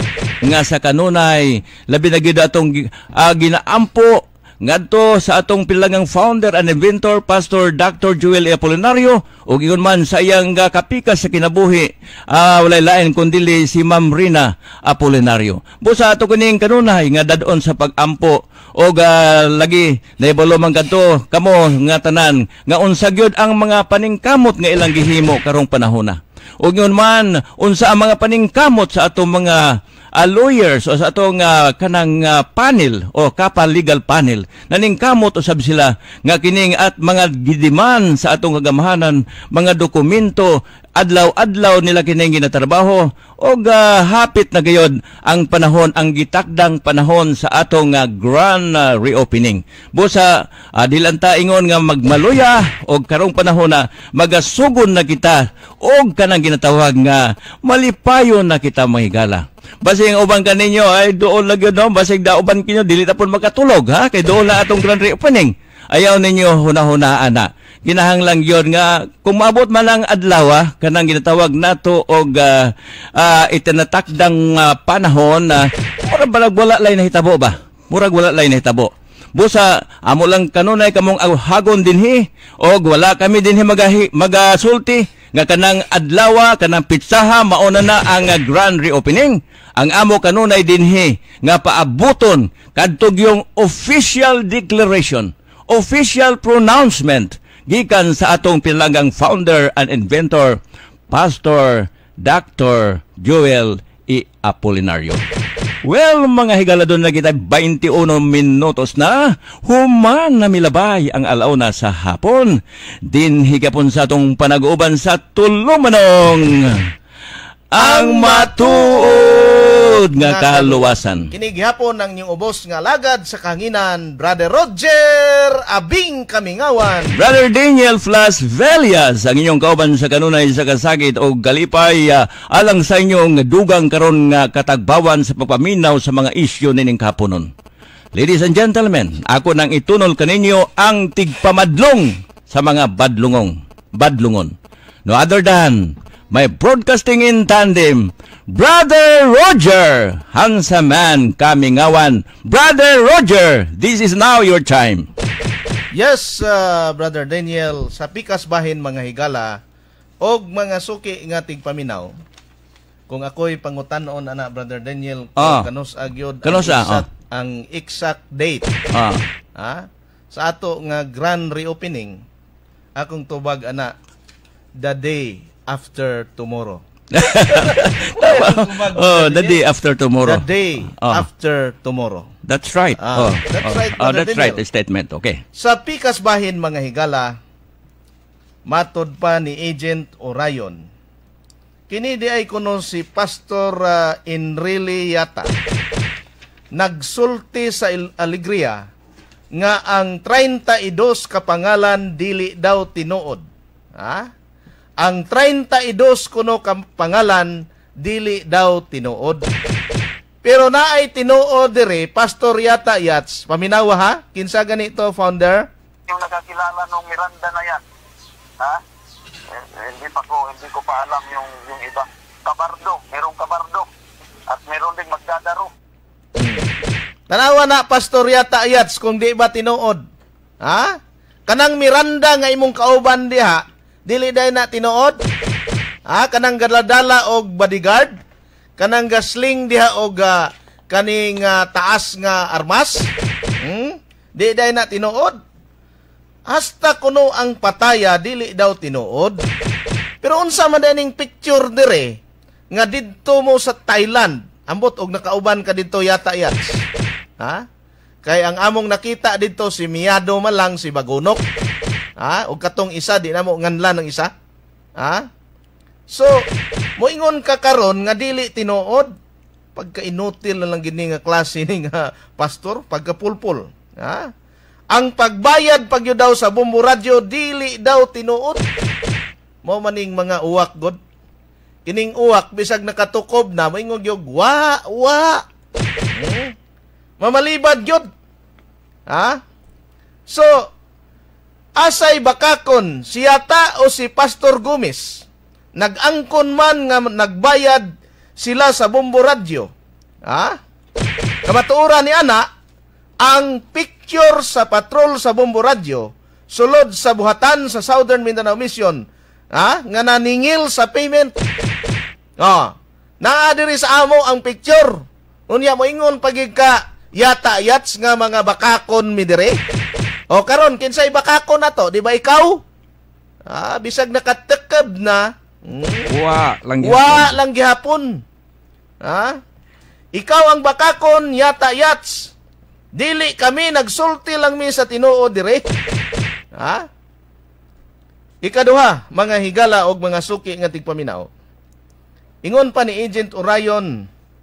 nga sa kanunay labi na gid atong uh, ginaampo ngadto sa atong pilangang founder and inventor Pastor Dr. Joel Apolinario ug ingon man sa iyang uh, kapika sa kinabuhi uh, walay lain kundi si Ma'am Rina Apolinario. Busa ato kuning kanunay nga dadon sa pagampo og uh, lagi naibalo man kadto kamo nga tanan nga unsa gyud ang mga paningkamot nga ilang gihimo karong panahona. Ug yun man unsa ang mga paningkamot sa atong mga uh, lawyers o sa atong uh, kanang uh, panel o kapal legal panel naning kamot usab sila nga kining at mga gidiman sa atong kagamahanan mga dokumento adlaw-adlaw nila kining ginatrabaho o uh, hapit na gayod ang panahon ang gitakdang panahon sa atong uh, grand uh, reopening busa uh, dilanta ingon nga magmaluya og karong panahon na magasugon na kita og kanang ginatawag nga malipayon na kita mahigala Basing uban kaninyo ay doon lang yun no. Basing dauban kinyo dili ta pun makatulog ha kay doon na atong grand reopening. Ayaw ninyo hunahunaan na. Kinahanglang yon nga kung maabot man lang adlaw ha, kanang ginatawag nato og uh, uh, itinatakdang uh, panahon na uh, murag balag wala lay nahitabo ba? Murag wala lay nahitabo. Busa amo lang kanunay kamong hagon dinhi og wala kami dinhi magahi magasulti nga kanang adlaw kanang pitsaha mauna na ang grand reopening ang amo kanunay dinhi nga paabuton kadtog yung official declaration official pronouncement gikan sa atong pinlagang founder and inventor Pastor Dr. Joel E. Apolinario. Well, mga higaladon na kita 21 minutos na human na milabay ang alaw na sa hapon. Din higapon sa atong panag-uban sa tulumanong ang matuod Hangtod nga kaluwasan. Kini gihapon ang inyong ubos nga lagad sa kanginan Brother Roger Abing Kamingawan. Brother Daniel Flas Velias, ang inyong kauban sa kanunay sa kasakit o galipay ah, alang sa inyong dugang karon nga katagbawan sa pagpaminaw sa mga isyu nining kapunon. Ladies and gentlemen, ako nang itunol kaninyo ang tigpamadlong sa mga badlungong, badlungon. No other than my broadcasting in tandem, Brother Roger, Hansaman Kamingawan. Brother Roger, this is now your time. Yes, uh, Brother Daniel, sa pikas bahin mga higala og mga suki nga tigpaminaw. Kung ako'y pangutanon ana Brother Daniel, Ah. kung kanus agyod Kanus, ang, ah, exact, ang exact date Ah, ha? sa ato nga grand reopening akong tubag ana the day after tomorrow. oh, the day after tomorrow. The day Ah. after tomorrow. That's right. Ah, oh, that's oh, right, Oh, that's right, the statement. Okay. Sa pikas bahin mga higala, matod pa ni Agent Orion. Kini di ay kuno si Pastor uh, Enrile Yata. Nagsulti sa Alegria nga ang 32 kapangalan dili daw tinuod. Ha? Ang 32 kuno kapangalan dili daw tinuod. Pero naay tinuod dire Pastor Yata Yats. Paminawa ha? Kinsa ganito founder? yung nakakilala nung Miranda na yan. Ha? Eh, hindi pa ko, hindi ko pa alam yung, yung iba. Kabardo, merong kabardo. At meron ding magdadaro. Tanawa na Pastor Yata Yats kung di ba tinuod. Ha? Kanang Miranda nga imong kauban diha, dili day na tinuod? Ha? Kanang galadala og bodyguard? Kanang gasling diha og ah, kaning ah, taas nga armas? Hmm? Di day na tinuod? Hasta kuno ang pataya dili daw tinuod. Pero unsa man daning picture dire nga didto mo sa Thailand, ambot og nakauban ka didto yata yats. Ha? Kay ang among nakita dito si Miyado man lang si Bagunok. Ha? Og katong isa di na mo nganlan ng isa. Ha? So, moingon ka karon nga dili tinuod pagka inutil na lang gini nga klase ni nga pastor pagka pulpul. Ha? Ang pagbayad pagyo daw sa bumbo radyo dili daw tinuod. Mo maning mga uwak god. Kining uwak bisag nakatukob na moingon gyud wa wa. Hmm? Mamalibad gyud. Ha? So, asay bakakon siyata o si Pastor Gomez nagangkon man nga nagbayad sila sa Bombo Radio. Ha? Kamatuoran ni ana ang picture sa patrol sa Bombo Radio sulod sa buhatan sa Southern Mindanao Mission ha nga naningil sa payment. Oh, naa diri sa amo ang picture. Unya mo ingon pagig ka yata yats nga mga bakakon mi dire. O karon kinsay bakakon na to, di ba ikaw? Ah, bisag nakatekab na. Hmm. Wa lang Wa lang gihapon. Ha? Ikaw ang bakakon yata yats. Dili kami nagsulti lang mi sa Tinoo dire. Ha? Ikaduha, mga higala og mga suki nga tigpaminaw. Ingon pa ni Agent Orion,